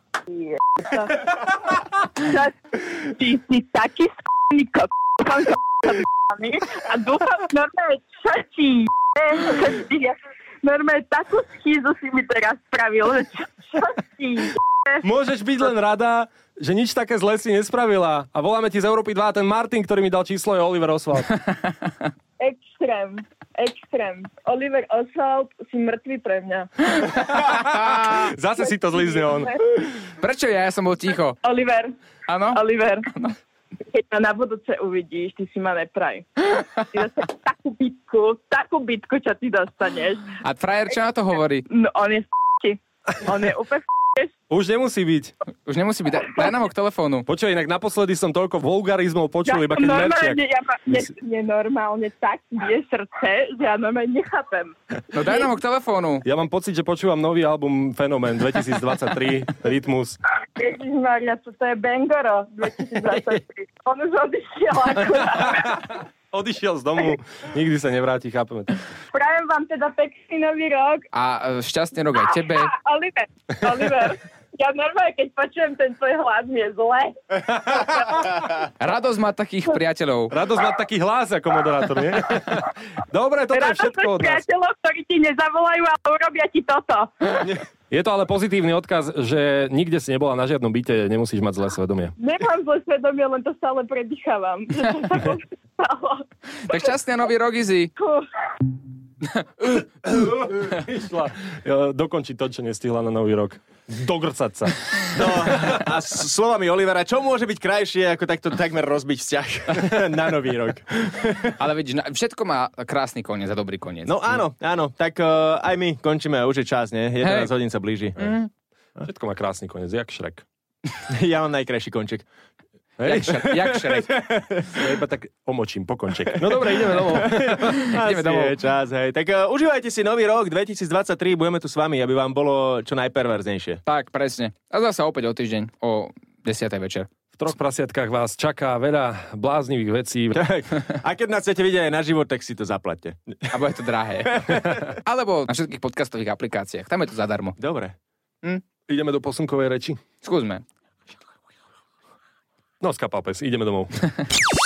Čas, ty si taký skurný kok. Som sa s***ami a dúfam, normálne, čo ti je, čo ti je. Normálne, takú schizu si mi teraz spravil, že čo, čo ti je. Môžeš byť len rada, že nič také zlé si nespravila. A voláme ti z Európy 2 a ten Martin, ktorý mi dal číslo, je Oliver Oswald. Extrém, extrém. Oliver Oswald si mŕtvý pre mňa. Zase si to zlízne on. Prečo ja? Ja som bol ticho. Oliver, Áno? Oliver, keď ma na budúce uvidíš, ty si ma nepraj. Ty dostaneš takú bitku, takú bitku, čo ty dostaneš. A frajer čo na to hovorí? No, on je v p***ti. On je úplne v p***ti. Už nemusí byť. Už nemusí byť. Daj, daj nám ho k telefónu. Počuj, inak naposledy som toľko vulgarizmov počul, iba som keď Merčiak. normálne, ja ma, mne, mne normálne tak bije srdce, že ja normálne nechápem. No daj nám ho k telefónu. Ja mám pocit, že počúvam nový album Fenomén 2023, Rytmus. Ježišmarja, to, to je Bengoro 2023. On už odišiel akurát. Odišiel z domu, nikdy sa nevráti, chápeme. to. Prajem vám teda pekný nový rok. A e, šťastný rok aj tebe. Á, Oliver, Oliver. Ja normálne, keď počujem ten tvoj hlas, mi je zle. Radosť má takých priateľov. Radosť mať taký hlas ako moderátor, nie? Dobre, toto je Rada som všetko od nás. priateľov, ktorí ti nezavolajú a urobia ti toto. Je to ale pozitívny odkaz, že nikde si nebola na žiadnom byte, nemusíš mať zlé svedomie. Nemám zle svedomie, len to stále predýchávam. Že to sa vôbec stalo. Tak šťastný nový rok, Izzy. Ku. Išla e, dokončiť to, čo nestihla na nový rok. Dogrcať sa. No a s slovami Olivera, čo môže byť krajšie, ako takto takmer rozbiť vzťah na nový rok? Ale vidíš, na- všetko má krásny koniec a dobrý koniec. eh, No áno, áno, tak uh, aj my končíme, už je čas, nie? 11 Hej. hodín sa blíži. Mm. Všetko má krásny koniec, jak šrek. Ja mám najkrajší konček. Jak, šre, jak šrek. Ja iba tak omočím pokonček. No dobre, ideme domov. Ideme domov. Je čas, hej. Tak uh, užívajte si nový rok 2023, budeme tu s vami, aby vám bolo čo najperverznejšie. Tak, presne. A zase opäť o týždeň, o 10. večer. V troch prasiatkách vás čaká veľa bláznivých vecí. Tak. A keď nás chcete vidieť aj na život, tak si to zaplatte. A bude to drahé. Alebo na všetkých podcastových aplikáciách. Tam je to zadarmo. Dobre. Hm? Ideme do posunkovej reči. Skúsme. No, skapal pes, ideme domov.